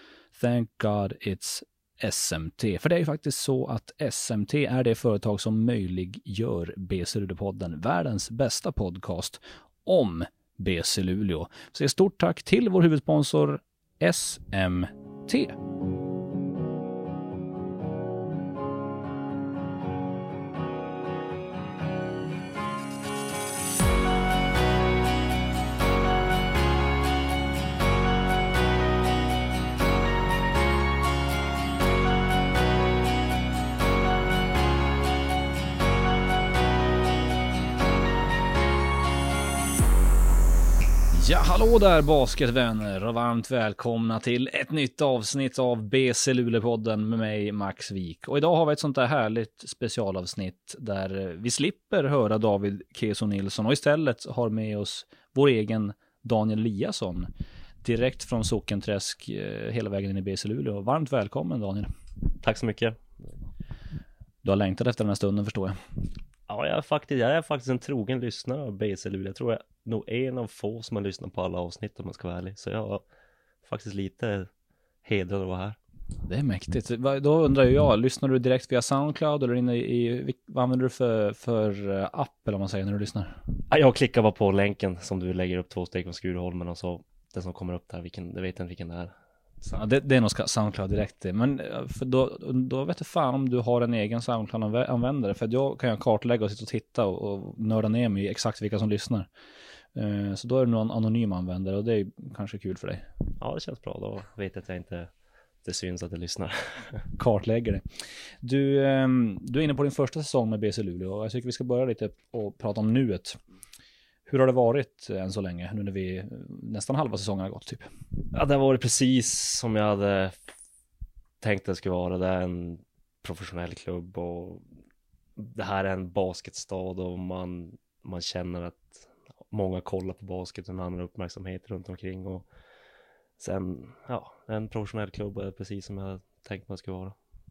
Thank God It's SMT. För det är ju faktiskt så att SMT är det företag som möjliggör BC Luleå-podden, världens bästa podcast om BC Luleå. Så stort tack till vår huvudsponsor SMT. Hallå där basketvänner och varmt välkomna till ett nytt avsnitt av BC Luleå-podden med mig Max Wik. Och idag har vi ett sånt där härligt specialavsnitt där vi slipper höra David Keso Nilsson och istället har med oss vår egen Daniel Eliasson direkt från Sockenträsk eh, hela vägen in i BC Luleå. Varmt välkommen Daniel. Tack så mycket. Du har längtat efter den här stunden förstår jag. Ja, jag är faktiskt, jag är faktiskt en trogen lyssnare av BC Luleå. Jag tror jag är nog en av få som har lyssnat på alla avsnitt om man ska vara ärlig. Så jag är faktiskt lite hedrad att vara här. Det är mäktigt. Då undrar jag, lyssnar du direkt via Soundcloud eller inne i, vad använder du för, för eh, app eller vad man säger när du lyssnar? Jag klickar bara på länken som du lägger upp två steg från Skuruholmen och så den som kommer upp där, vilken, det vet jag inte vilken det är. Ja, det, det är nog Soundcloud direkt det. Men eh, för då, då vet jag fan om du har en egen Soundcloud-användare. För jag kan jag kartlägga och sitta och titta och, och nörda ner mig i exakt vilka som lyssnar. Uh, så då är det någon anonym användare och det är kanske kul för dig. Ja, det känns bra. Då vet jag att jag inte det syns att jag lyssnar. Kartlägger det. Du, um, du är inne på din första säsong med BC Luleå och jag tycker vi ska börja lite och prata om nuet. Hur har det varit än så länge, nu när vi nästan halva säsongen har gått typ? Ja, det har varit precis som jag hade tänkt det skulle vara. Det är en professionell klubb och det här är en basketstad och man, man känner att många kollar på basket och en annan uppmärksamhet runt omkring och sen, ja, en professionell klubb är precis som jag hade tänkt det skulle vara.